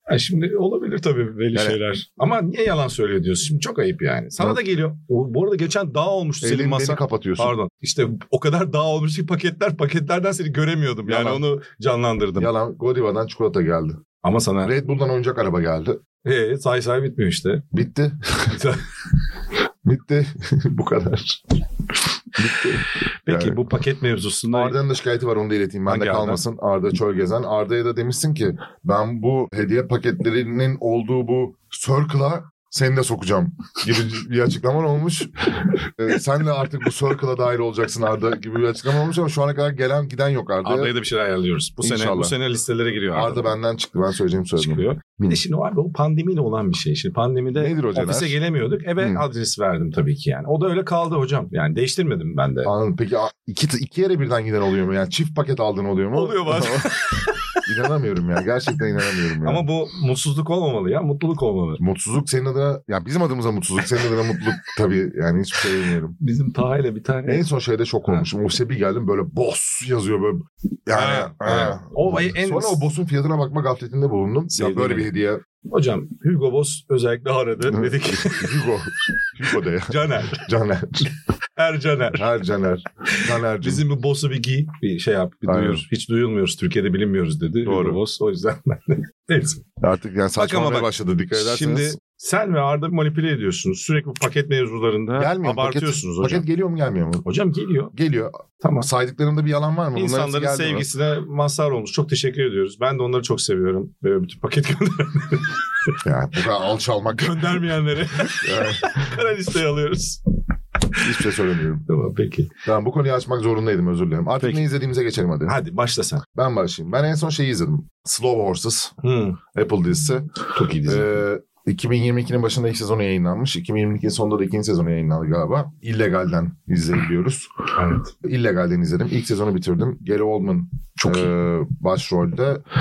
Ya şimdi olabilir tabii belli Yani- şeyler. Ama niye yalan söylüyor diyorsun? Şimdi çok ayıp yani. Sana Evet. da geliyor. O- bu arada geçen dağ olmuştu Elini senin masa. beni kapatıyorsun. Pardon. İşte o kadar dağ olmuş ki paketler paketlerden seni göremiyordum. Yani Yalan. onu canlandırdım. Yalan Godiva'dan çikolata geldi. Ama sana Red Bull'dan oyuncak araba geldi. Ee, say say bitmiyor işte. Bitti. Bitti. bu kadar. Bitti. Peki Yani- bu paket mevzusunda Arda'nın da şikayeti var onu da ileteyim. Ben de Hangi Arda? kalmasın. Arda Çölgezen. Arda'ya da demişsin ki ben bu hediye paketlerinin olduğu bu circle'a seni de sokacağım gibi bir açıklaman olmuş. Ee, sen de artık bu circle'a dahil olacaksın Arda gibi bir açıklama olmuş ama şu ana kadar gelen giden yok Arda'ya. Arda'ya da bir şeyler ayarlıyoruz. Bu sene bu İnşallah. sene listelere giriyor Arda. Şey Arda benden çıktı. Ben söyleyeceğim söyledim. çıkıyor. Bir de şimdi o abi o pandemiyle olan bir şey. Şimdi pandemide Nedir o Cener? ofise gelemiyorduk. Eve Hı. adres verdim tabii ki yani. O da öyle kaldı hocam. Yani değiştirmedim ben de. Anladım. Peki a- iki, iki yere birden giden oluyor mu? Yani çift paket aldığın oluyor mu? Oluyor bazen. inanamıyorum ya. Gerçekten inanamıyorum ya. Ama bu mutsuzluk olmamalı ya. Mutluluk olmalı. Mutsuzluk senin adına... Ya bizim adımıza mutsuzluk. Senin adına mutluluk tabii. Yani hiçbir şey bilmiyorum. Bizim Taha ile bir tane En son şeyde şok Ha. olmuşum. Musebi geldim böyle boss yazıyor böyle. Yani. Ha, ha. ha. O en- Sonra o boss'un fiyatına bakma gafletinde bulundum. Sevdiğim ya böyle bir herif. hediye. hocam Hugo Boss özellikle aradı. Hı. Dedi ki Hugo. Hugo de ya. Caner. Caner. Er Caner. Her Caner. Caner'cim. Bizim bu boss'u bir giy, bir şey yap, bir Aynen. duyur. Hiç duyulmuyoruz, Türkiye'de bilinmiyoruz dedi. Doğru. Doğru. Boss. O yüzden ben de. Neyse. Artık yani saçmalamaya ama bak, başladı dikkat ederseniz. Şimdi sen ve Arda manipüle ediyorsunuz. Sürekli bu paket mevzularında Gelmiyor mu? abartıyorsunuz paket, hocam. Paket geliyor mu gelmiyor mu? Hocam geliyor. Geliyor. Tamam. Saydıklarımda bir yalan var mı? Bunların hepsi İnsanların geldi mi? sevgisine mazhar olmuş. Çok teşekkür ediyoruz. Ben de onları çok seviyorum. Böyle bütün paket gönder Yani bu kadar alçalmak. göndermeyenlere Yani kara listeye alıyoruz. hiçbir şey söylemiyorum. Tamam peki. Tamam bu konuyu açmak zorundaydım özür dilerim. Artık Peki. ne izlediğimize geçelim hadi. Hadi başla sen. Ben başlayayım. Ben en son şeyi izledim. Slow Horses. Hı. Apple dizisi. Çok iyi dizi. Ee, 2022'nin başında ilk sezonu yayınlanmış. 2022'nin sonunda da ikinci sezonu yayınlandı galiba. İllegal'den izleyebiliyoruz. evet. İllegal'den izledim. İlk sezonu bitirdim. Gary Oldman Çok e, iyi. başrolde.